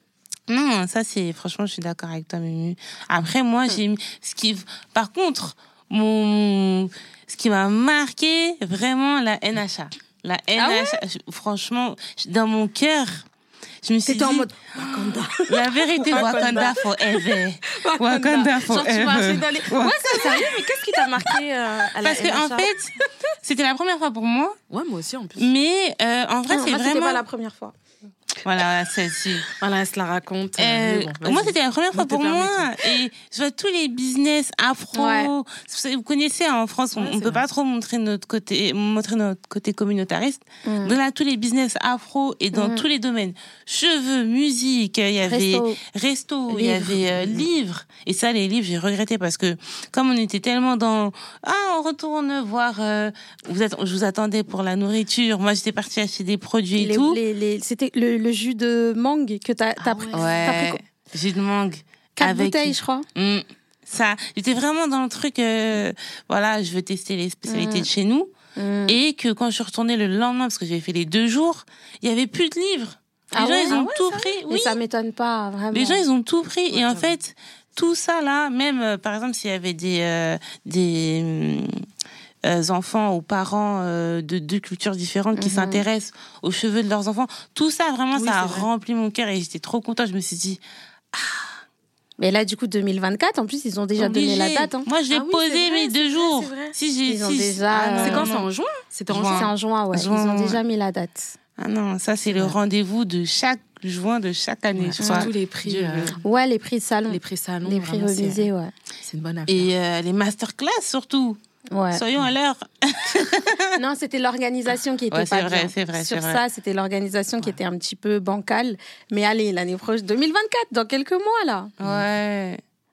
Non, ça, c'est. Franchement, je suis d'accord avec toi, Mimi. Après, Mm. moi, j'ai mis. Ce qui... Par contre, mon. Ce qui m'a marqué, vraiment, la NHA. La Ah NHA, je- franchement, je- dans mon cœur, je me suis dit. C'était en mode Wakanda. La vérité, Wakanda. Wakanda forever. Wakanda Genre, tu marchais forever. dans les. Ouais, c'est sérieux, mais qu'est-ce qui t'a marqué euh, à la Parce que, en NHA? fait, c'était la première fois pour moi. Ouais, moi aussi, en plus. Hmm. Mais euh, en vrai, Non, c'est moi, c'était vraiment. pas la première fois. Voilà, celle-ci. Voilà, elle se la raconte. Euh, Mais bon, vas-y. moi, c'était la première fois Nous te pour moi. Et je vois tous les business afro. Ouais. Vous savez, Vous connaissez, hein, en France, on Ouais, on c'est peut vrai. pas trop montrer notre côté, montrer notre côté communautariste. Mm. Donc là, tous les business afro et dans Mm. tous les domaines. Cheveux, musique, il y avait Resto. resto, il y Livres. avait euh, livres. Et ça, les livres, j'ai regretté parce que comme on était tellement dans ah, on retourne voir. euh, vous êtes, je vous attendais pour la nourriture. Moi, j'étais partie acheter des produits et Les- tout. Ah les- les- C'était le, le jus de mangue que t'as t'as pris. t'as pris Ouais, jus de mangue. Quatre avec- bouteilles, je crois. Mm. Ça, j'étais vraiment dans le truc. euh, voilà, je veux tester les spécialités Mm. de chez nous. Mm. Et que quand je suis retournée le lendemain, parce que j'avais fait les deux jours, il y avait plus de livres. Les Ah gens, ouais ils Ah ont ouais, tout pris. Mais Oui, ça m'étonne pas, vraiment. les gens, ils ont tout pris. Ouais, Et en j'avoue. fait, tout ça là, même euh, par exemple, s'il y avait des euh, des hum, euh, enfants ou parents euh, de deux cultures différentes qui Mhm. s'intéressent aux cheveux de leurs enfants, tout ça vraiment, Oui, ça a c'est vrai. rempli mon cœur et j'étais trop contente. Je me suis dit, Mais là, du coup, 2024, en plus, ils ont déjà donné la Obligé. date. hein. Moi, je l'ai Ah oui, posé c'est vrai, mes c'est deux vrai, jours. c'est vrai. Si j'ai, Ils ont si- déjà, ah non, euh, C'est quand non, c'est non. en juin C'était en Juin. C'est juin. en juin, ouais. Juin, Ils ont ouais. déjà mis la date. Ah non, ça c'est le Ouais. rendez-vous de chaque juin de chaque année, je crois. Surtout les prix, Dieu. euh, Ouais, les prix de salon. les Les, prix salons. prix vraiment, c'est- revisés, ouais. C'est une bonne affaire. Et euh, les masterclass surtout. ouais. Soyons à l'heure. Non, c'était l'organisation qui était Ouais, c'est pas vrai, bien. c'est vrai, Sur c'est vrai. ça, c'était l'organisation qui était un petit peu bancale. Mais allez, l'année prochaine, 2024, dans quelques mois là. Ouais.